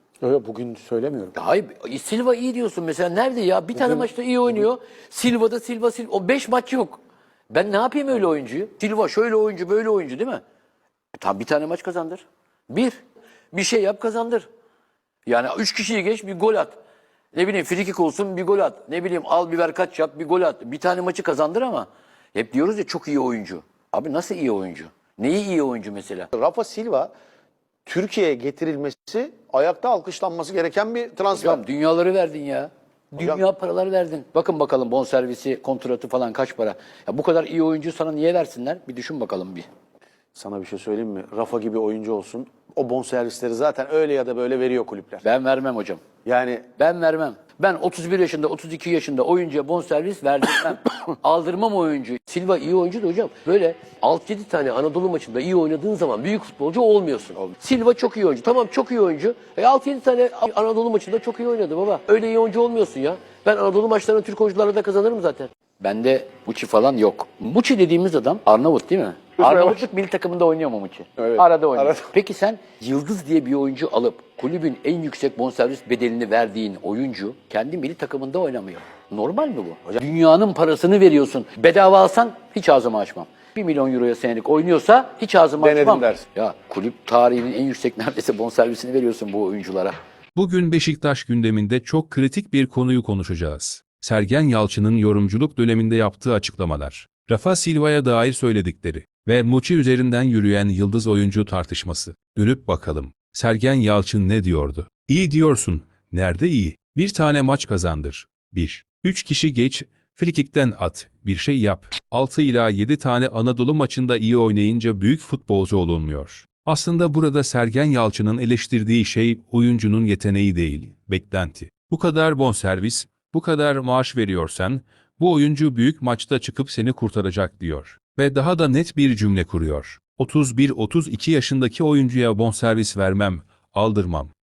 Öyle bugün söylemiyorum. Hayır, Silva iyi diyorsun mesela. Nerede ya? Bir tane maçta iyi oynuyor. Silva'da Silva Silva. O beş maç yok. Ben ne yapayım öyle oyuncuyu? Silva şöyle oyuncu, böyle oyuncu değil mi? E, tamam bir tane maç kazandır. Bir. Bir şey yap kazandır. Yani üç kişiyi geç bir gol at. Ne bileyim frikik olsun bir gol at. Ne bileyim al biber kaç yap bir gol at. Bir tane maçı kazandır ama. Hep diyoruz ya çok iyi oyuncu. Abi nasıl iyi oyuncu? Neyi iyi oyuncu mesela? Rafa Silva Türkiye'ye getirilmesi ayakta alkışlanması gereken bir transfer. Hocam dünyaları verdin ya. Dünya paralar verdin. Bakın bakalım bonservisi, kontratı falan kaç para. Ya bu kadar iyi oyuncu sana niye versinler? Bir düşün bakalım bir. Sana bir şey söyleyeyim mi? Rafa gibi oyuncu olsun. O bonservisleri zaten öyle ya da böyle veriyor kulüpler. Ben vermem hocam. Yani Ben vermem. Ben 31 yaşında, 32 yaşında oyuncuya bonservis verdirmem. Aldırmam oyuncuyu. Silva iyi oyuncu da hocam. Böyle 6-7 tane Anadolu maçında iyi oynadığın zaman büyük futbolcu olmuyorsun. Silva çok iyi oyuncu. Tamam çok iyi oyuncu. E 6-7 tane Anadolu maçında çok iyi oynadı baba. Öyle iyi oyuncu olmuyorsun ya. Ben Anadolu maçlarını Türk oyuncularla da kazanırım zaten. Bende Muçi falan yok. Muçi dediğimiz adam Arnavut değil mi? Arnavutluk milli takımında oynuyor mu Muçi? Evet. Arada oynuyor. Arada. Peki sen Yıldız diye bir oyuncu alıp kulübün en yüksek bonservis bedelini verdiğin oyuncu kendi milli takımında oynamıyor. Normal mi bu? Dünyanın parasını veriyorsun. Bedava alsan hiç ağzımı açmam. 1 milyon euroya senelik oynuyorsa hiç ağzımı Denedim açmam. dersin. Ya kulüp tarihinin en yüksek neredeyse bonservisini veriyorsun bu oyunculara. Bugün Beşiktaş gündeminde çok kritik bir konuyu konuşacağız. Sergen Yalçın'ın yorumculuk döneminde yaptığı açıklamalar, Rafa Silva'ya dair söyledikleri ve Muçi üzerinden yürüyen yıldız oyuncu tartışması. Dönüp bakalım. Sergen Yalçın ne diyordu? İyi diyorsun. Nerede iyi? Bir tane maç kazandır. 1. 3 kişi geç, frikikten at, bir şey yap. 6 ila 7 tane Anadolu maçında iyi oynayınca büyük futbolcu olunmuyor. Aslında burada Sergen Yalçın'ın eleştirdiği şey oyuncunun yeteneği değil, beklenti. Bu kadar bonservis, bu kadar maaş veriyorsan, bu oyuncu büyük maçta çıkıp seni kurtaracak diyor. Ve daha da net bir cümle kuruyor. 31-32 yaşındaki oyuncuya bonservis vermem, aldırmam.